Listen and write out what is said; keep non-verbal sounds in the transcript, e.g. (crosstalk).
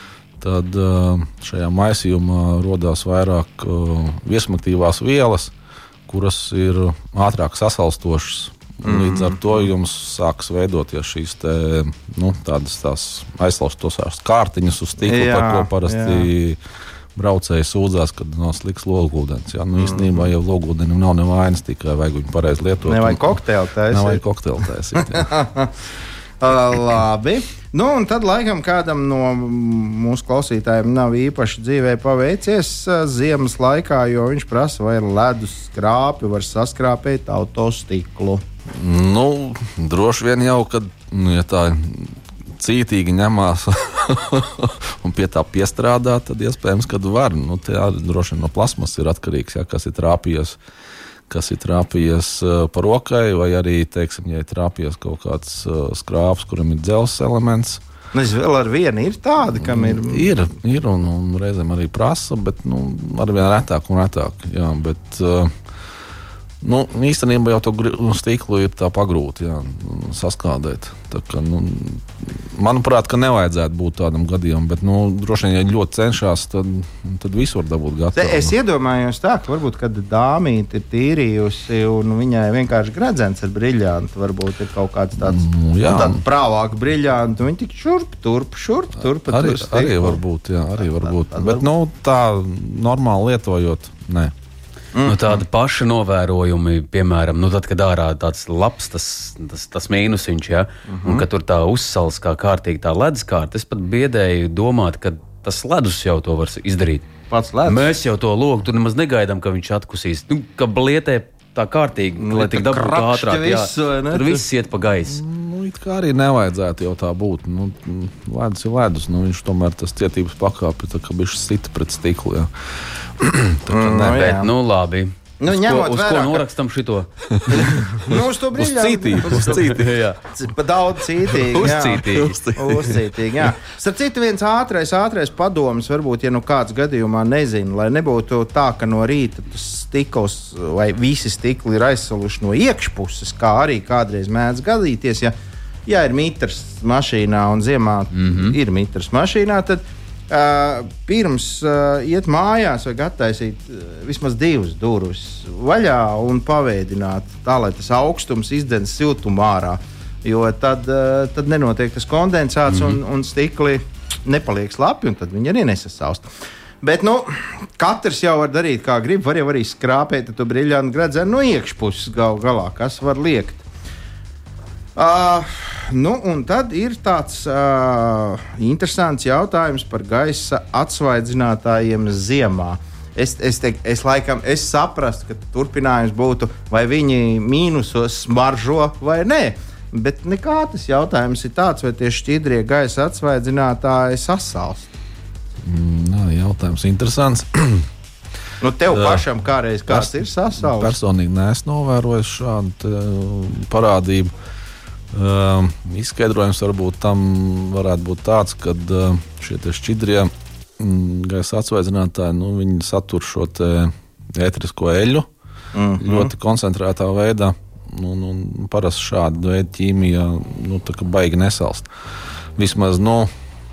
Tad šajā maisījumā radās vairāk viesmaktīvās vielas, kuras ir ātrāk sasalstošas. Un Līdz ar to jums sāks veidoties šīs te, nu, tādas tās aizlaustosās kārtiņas uz stikla, Jā, par ko parasti braucēji sūdzās, kad nav slikts logūdens. Jā, nu, īstenībā jau logūdenim nav nevainas, tikai vajag viņu pareizi lietot. Nevajag kokteili taisīt. Nevajag kokteili taisīt. (laughs) Uh, (laughs) labi. Nu, un tad laikam kādam no mūsu klausītājiem nav īpaši dzīvē paveicies uh, ziemas laikā, jo viņš prasa, vai ledus skrāpi var saskrāpēt autostiklu. Nu, droši vien jau, kad nu, ja tā cītīgi ņemās (laughs) un pie tā piestrādā, tad iespējams, ka var. Nu, tā droši vien no plasmas ir atkarīgs, ja, kas ir trāpījies. Kas ir trāpījies uh, pa rokai, vai arī, teiksim, ja ir trāpījies kaut kāds uh, skrāps, kuram ir dzelzs elements. Nu, es vēl ar vienu ir tāda, kam ir. Ir, ir un, un reizēm arī prasa, bet nu, arvien retāk un retāk. Jā, bet, uh, nu, īstenībā jau to gri- stiklu ir tā pagrūti jā, saskādēt. Tā kā, nu, manuprāt, ka nevajadzētu būt tādam gadījumam, bet nu, droši vien, ja ļoti cenšas, tad, tad visu var dabūt gatavu. es iedomājos, tā, ka varbūt kāda dāmīte ir tīrījusi, un viņai vienkārši gradzens ar briljantu. Varbūt ir kaut kāds tāds Nu, jā. tāds prāvāks briljantu. Viņi tik šurp, turp, šurp, turp. Arī, tur arī stiklu. var būt, jā, arī var tā- būt. tā Bet nu, tā normāli lietojot, nē. Nu, tādi paši novērojumi, piemēram, nu, tad, kad ārā tāds labs, tas, tas, tas mīnusiņš, ja, uh -huh. un ka tur tā uzsals kā kārtīgi tā ledus kārta, es pat biedēju domāt, ka tas ledus jau to var izdarīt. Pats ledus. Mēs jau to logu tur nemaz negaidām, ka viņš atkusīs. Nu, ka blietē tā kārtīgi, Nu, lai tik dabūtu ātrāk. jā. visu, ne? Tur viss iet pa gaisu. It kā arī nevajadzētu jau tā būt. Nu, ledus ir ledus. Nu, viņš tomēr tas cietības pakāpe bija sita pret stiklu. Jā. (clears throat) tā kā Mm, ne. nu, jā. Bet, nu, labi. Nu, uz ko, ņemot uz vērā, ko ka- norakstam šito? (laughs) Nu, uz to Uz briljantu. cītību, uz (laughs) cītību. jā. Pa daudz cītīgi. jā. Uzcītīgi. Uzcītīgi, jā. (laughs) Starp citu, viens ātrais, ātrais padoms, varbūt, ja nu kāds gadījumā nezina, lai nebūtu tā, ka no rīta tas stikls vai visi stikli ir aizsaluši no iekšpuses, kā arī kādreiz mēdz gadīties. Ja, ja ir mitrs mašīnā un ziemā mm -hmm. ir mitrs mašīnā, tad Uh, pirms uh, iet mājās, vajag attaisīt uh, vismaz divas durvis vaļā un paveidināt tā, lai tas augstums izdens siltumu ārā. Jo tad, uh, tad nenotiek tas kondensāts mm -hmm. un, un stikli nepaliek slapi, un tad viņi arī nesasaust. Bet nu, katrs jau var darīt, kā grib. Var jau arī skrāpēt to brīvdienu gradzenu no iekšpuses gal galā, kas var liekt. Uh, nu, un tad ir tāds uh, interesants jautājums par gaisa atsvaidzinātājiem ziemā. Es, es, te, es laikam es saprastu, ka turpinājums būtu, vai viņi mīnusos smaržo vai nē. Bet nekā tas jautājums ir tāds, vai tie šķidrie gaisa atsvaidzinātāji sasalst. Mm, jautājums interesants. Nu, tev pašam kādreiz kāds ir sasaucis? Personīgi neesmu novērojis šādu parādību. Uh, izskaidrojums varbūt tam varētu būt tāds, ka uh, šie šķidrie mm, gaisa atsvaidzinātāji nu, satur šo ētrisko eļļu mm -hmm. ļoti koncentrētā veidā. Nu, nu, parasti šāda veida ķīmija nu, baigi nesalst. Vismaz nu,